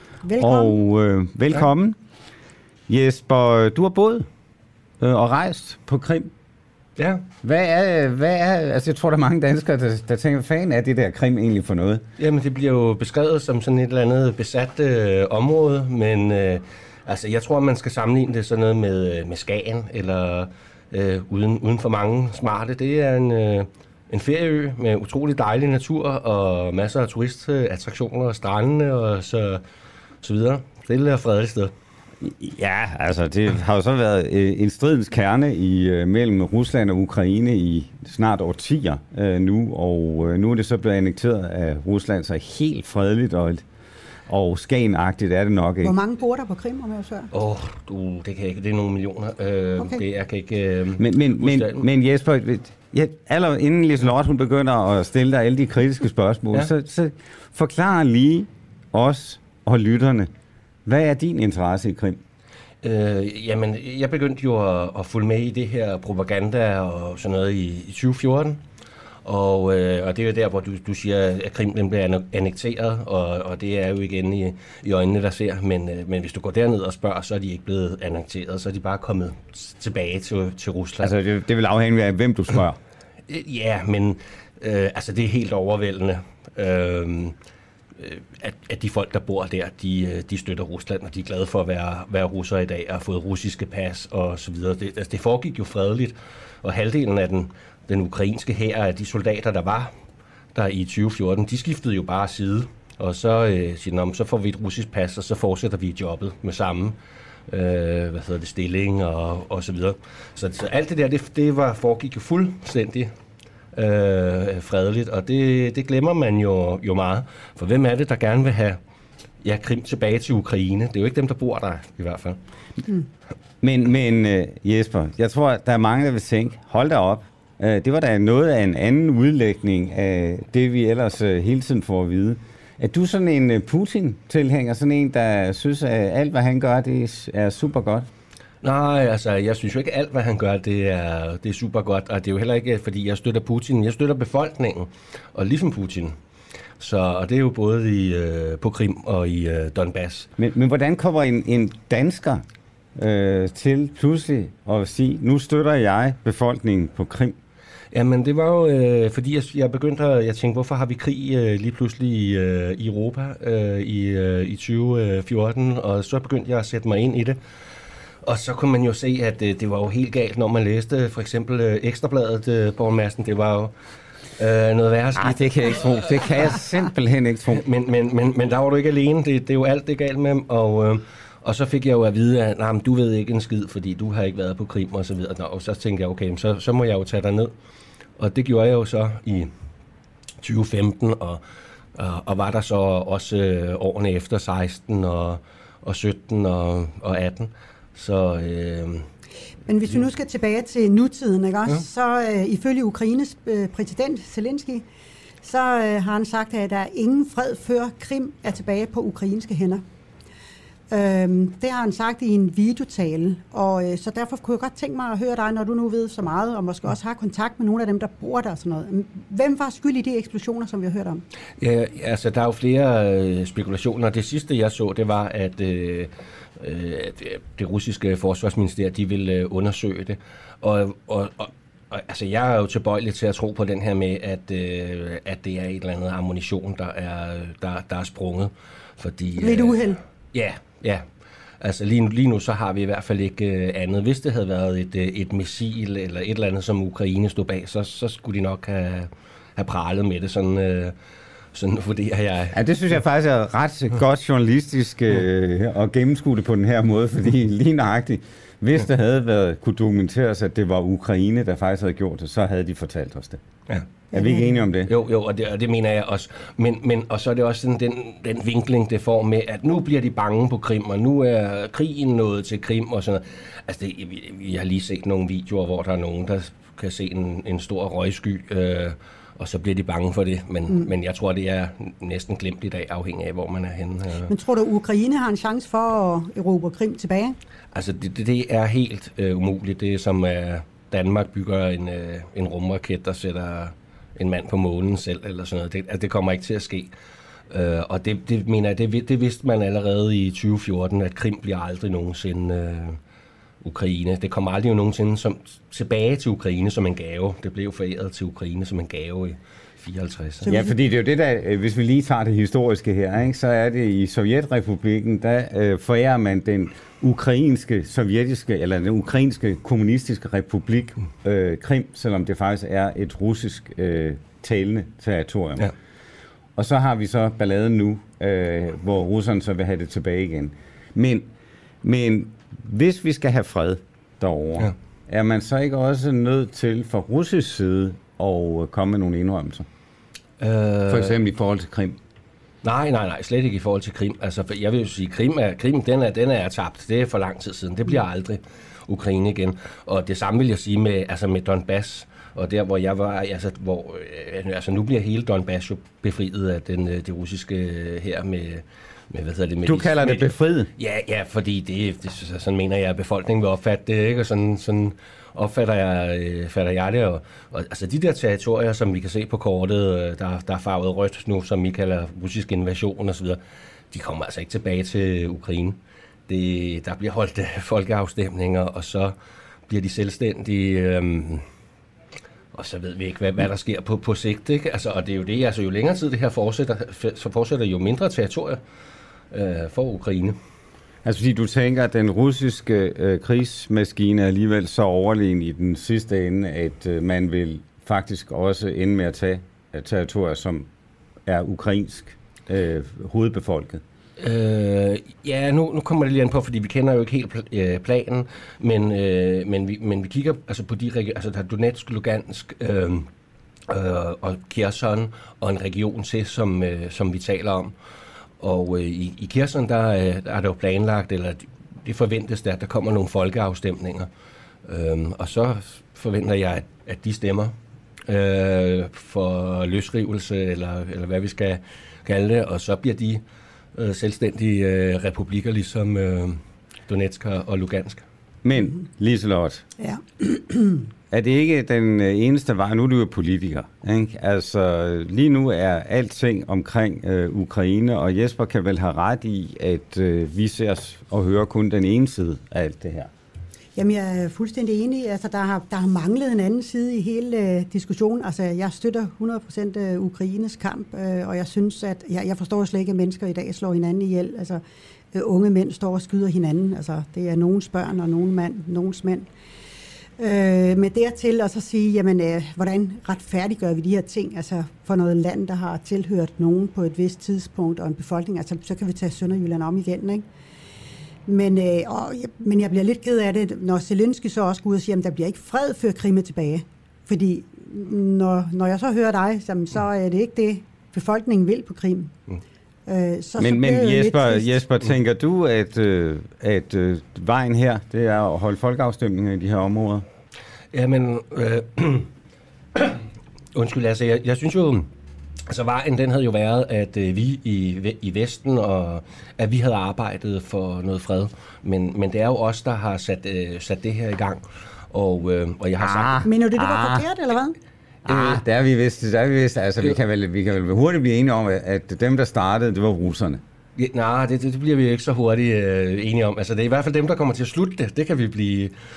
Velkommen. Og øh, velkommen. Jesper, du har boet øh, og rejst på Krim. Ja, Hvad er, hvad er, altså jeg tror, der er mange danskere, der, der tænker, fanden er det der Krim egentlig for noget? jamen det bliver jo beskrevet som sådan et eller andet besat øh, område, men øh, altså jeg tror, man skal sammenligne det sådan noget med, øh, med Skagen, eller øh, uden, uden for mange smarte. Det er en, øh, en ferieø med utrolig dejlig natur og masser af turistattraktioner og strandene og så, så videre. Det er et fredeligt sted. Ja, altså det har jo så været øh, en stridens kerne i øh, mellem Rusland og Ukraine i snart årtier øh, nu, og øh, nu er det så blevet annekteret af Rusland, så helt fredeligt og, og skagenagtigt er det nok ikke. Hvor mange bor der på Krim, om jeg så? Åh, oh, du, det kan jeg ikke. Det er nogle millioner. Øh, Okay. det, jeg kan ikke... Øh, Men, men, men, men Jesper, ja, aller inden Liselotte hun begynder at stille dig alle de kritiske spørgsmål. Ja. så, så forklar lige os og lytterne, hvad er din interesse i Krim? Øh, jamen, jeg begyndte jo at, at følge med i det her propaganda og sådan noget i, i 2014. Og, øh, og det er jo der, hvor du, du siger, at Krim den bliver anne- annekteret, og, og det er jo igen i, i øjnene, der ser. Men, øh, men hvis du går derned og spørger, så er de ikke blevet annekteret, så er de bare kommet tilbage til, til Rusland. Altså, det, det vil afhænge af, hvem du spørger. Øh, Ja, men øh, altså det er helt overvældende, øh, Øh, at, at de folk, der bor der, de, øh, de støtter Rusland, og de er glade for at være, være russere i dag, og har fået russiske pas og så videre. Det, altså, det foregik jo fredeligt, og halvdelen af den, den ukrainske hær af de soldater, der var der i 2014, de skiftede jo bare side, og så øh, siger de, så får vi et russisk pas, og så fortsætter vi jobbet med samme øh, hvad hedder det, stilling og, og så videre. Så, så alt det der, det, det var, foregik jo fuldstændig øh, fredeligt, og det, det glemmer man jo, jo meget. For hvem er det, der gerne vil have ja, Krim tilbage til Ukraine? Det er jo ikke dem, der bor der i hvert fald. Mm. Men, men øh, Jesper, jeg tror, der er mange, der vil tænke, hold da op. Øh, Det var da noget af en anden udlægning af det, vi ellers øh, hele tiden får at vide. Er du sådan en øh, Putin-tilhænger, sådan en, der synes, at alt, hvad han gør, det er super godt? Nej, altså, jeg synes jo ikke, alt, hvad han gør, det er, det er super godt. Og det er jo heller ikke, fordi jeg støtter Putin. Jeg støtter befolkningen, og ligesom Putin. Så, og det er jo både i, øh, på Krim og i øh, Donbass. Men, men hvordan kommer en, en dansker øh, til pludselig at sige, nu støtter jeg befolkningen på Krim? Jamen, det var jo, øh, fordi jeg, jeg begyndte at jeg tænkte, hvorfor har vi krig øh, lige pludselig i, øh, i Europa øh, i, øh, i 2014, og så begyndte jeg at sætte mig ind i det. Og så kunne man jo se, at øh, det var jo helt galt, når man læste for eksempel øh, Ekstrabladet, øh, Borgen Madsen, det var jo øh, noget værre skidt. Nej, det kan jeg ikke tro. Det kan jeg simpelthen ikke tro. Men, men, men, men der var du ikke alene. Det, det er jo alt, det galt med dem. Og, øh, og så fik jeg jo at vide, at nej, men du ved ikke en skid, fordi du har ikke været på Krim og så videre. Nå, og så tænkte jeg, okay, så, så må jeg jo tage dig ned. Og det gjorde jeg jo så i 2015, og, og, og var der så også øh, årene efter 16 og, og 17 og, og 18. Så øh, Men hvis vi nu skal tilbage til nutiden, ikke også? Ja. så øh, ifølge Ukraines øh, præsident Zelensky, så øh, har han sagt, at der er ingen fred før Krim er tilbage på ukrainske hænder. Øhm, det har han sagt i en videotale, og øh, så derfor kunne jeg godt tænke mig at høre dig, når du nu ved så meget, og måske også har kontakt med nogle af dem, der bor der og sådan noget. Hvem var skyld i de eksplosioner, som vi har hørt om? Ja, altså der er jo flere øh, spekulationer. Det sidste jeg så, det var, at øh, det russiske forsvarsministerium, de ville øh, undersøge det. Og, og, og, altså, jeg er jo tilbøjelig til at tro på den her med, at, øh, at det er et eller andet ammunition, der er, der, der er sprunget. Fordi, Lidt øh, uheld. Ja, ja. Altså lige nu, lige nu så har vi i hvert fald ikke øh, andet. Hvis det havde været et, øh, et missil eller et eller andet, som Ukraine stod bag, så, så skulle de nok have, have pralet med det. Sådan, øh, sådan vurderer jeg. Ja, det synes jeg faktisk er ret godt journalistisk øh, at gennemskue det på den her måde, fordi lige nøjagtigt, hvis det havde været, kunne dokumenteres, at det var Ukraine, der faktisk havde gjort det, så havde de fortalt os det. Ja. Er vi ikke enige om det? Jo, jo, og det, og det mener jeg også. Men, men, og så er det også sådan den, den vinkling, det får med, at nu bliver de bange på Krim, og nu er krigen nået til Krim og sådan noget. Altså, det, vi, vi har lige set nogle videoer, hvor der er nogen, der kan se en, en stor røgsky, øh, og så bliver de bange for det. Men, mm. men jeg tror, det er næsten glemt i dag, afhængig af, hvor man er henne. Øh. Men tror du, Ukraine har en chance for at erobre Krim tilbage? Altså, det, det, er helt øh, umuligt. Det er som er Danmark bygger en, øh, en rumraket, der sætter en mand på månen selv, eller sådan noget. Det, altså, det kommer ikke til at ske. Øh, og det, det mener jeg, det, det vidste man allerede i 2014, at Krim bliver aldrig nogensinde øh, Ukraine. Det kommer aldrig nogensinde som, tilbage til Ukraine som en gave. Det blev foræret til Ukraine som en gave i 54. Ja, fordi det er jo det, der, øh, hvis vi lige tager det historiske her, ikke, så er det i Sovjetrepublikken, der øh, forærer man den ukrainske, sovjetiske, eller den ukrainske kommunistiske republik øh, Krim, selvom det faktisk er et russisk øh, talende territorium. Ja. Og så har vi så balladen nu, øh, hvor russerne så vil have det tilbage igen. Men, men hvis vi skal have fred derovre, ja. er man så ikke også nødt til fra russisk side at komme med nogle indrømmelser? Øh... For eksempel i forhold til Krim. Nej, nej, nej, slet ikke i forhold til Krim. Altså, for jeg vil jo sige, Krim er, Krim, den er, den er tabt. Det er for lang tid siden. Det bliver aldrig Ukraine igen. Og det samme vil jeg sige med, altså med Donbass. Og der, hvor jeg var, altså, hvor, øh, altså nu bliver hele Donbass jo befriet af den, øh, det russiske øh, her med, med, hvad hedder det? Med du kalder det befriet? Ja, ja, fordi det, det, sådan mener jeg, at befolkningen vil opfatte det, ikke? Og sådan, sådan opfatter jeg, øh, fatter jeg det. Og, og, altså de der territorier, som vi kan se på kortet, øh, der, der er farvet rødt nu, som vi kalder russisk invasion osv., de kommer altså ikke tilbage til Ukraine. Det, der bliver holdt øh, folkeafstemninger, og så bliver de selvstændige... Øh, og så ved vi ikke, hvad, hvad der sker på, på sigt. Ikke? Altså, og det er jo det, altså jo længere tid det her fortsætter, så fortsætter jo mindre territorier øh, for Ukraine. Altså fordi du tænker, at den russiske øh, krigsmaskine er alligevel så overlegen i den sidste ende, at øh, man vil faktisk også ende med at tage øh, territorier, som er ukrainsk øh, hovedbefolket. Øh, ja, nu, nu kommer det lige an på, fordi vi kender jo ikke helt øh, planen, men, øh, men, vi, men vi kigger altså på de regioner, altså der er Donetsk, Lugansk øh, øh, og Kherson og en region til, som, øh, som vi taler om. Og øh, i, i Kherson, der, øh, der er det jo planlagt, eller det forventes, at der kommer nogle folkeafstemninger. Øhm, og så forventer jeg, at, at de stemmer øh, for løsrivelse, eller, eller hvad vi skal kalde det, og så bliver de øh, selvstændige øh, republikker, ligesom øh, Donetsk og Lugansk. Men, Liselot, ja. er det ikke den øh, eneste vej? Nu er du jo politiker. Ikke? Altså, lige nu er alting omkring øh, Ukraine, og Jesper kan vel have ret i, at øh, vi ser og hører kun den ene side af alt det her. Jamen, jeg er fuldstændig enig. Altså, der, har, der har manglet en anden side i hele øh, diskussionen. Altså, jeg støtter 100% øh, Ukraines kamp, øh, og jeg synes, at jeg, jeg forstår slet ikke, at mennesker i dag slår hinanden ihjel. Altså, øh, unge mænd står og skyder hinanden. Altså, det er nogens børn og nogen mand, nogens mænd. Øh, Øh, med dertil og så sige, jamen, øh, hvordan retfærdiggør vi de her ting, altså for noget land, der har tilhørt nogen på et vist tidspunkt, og en befolkning, altså så kan vi tage Sønderjylland om igen, ikke? Men, øh, og, men jeg bliver lidt ked af det, når Zelensky så også går ud og siger, at der bliver ikke fred før Krim er tilbage. Fordi når, når jeg så hører dig, så er det ikke det, befolkningen vil på Krim. Mm. Øh, så, men så men Jesper, Jesper, tænker du, at, øh, at øh, vejen her, det er at holde folkeafstemninger i de her områder? Jamen, øh, undskyld, altså, jeg, jeg synes jo, altså vejen, den havde jo været, at øh, vi i, i Vesten, og at vi havde arbejdet for noget fred. Men, men det er jo os, der har sat, øh, sat det her i gang. Og, øh, og jeg har sagt... Ah, Mener du, det var ah, forkert, eller hvad? Ah, der er vi vist, der er vi vist, altså vi kan, vel, vi kan vel hurtigt blive enige om, at dem, der startede, det var russerne. Ja, nej, det, det, det bliver vi ikke så hurtigt øh, enige om. Altså, det er i hvert fald dem, der kommer til at slutte det. Det kan vi blive,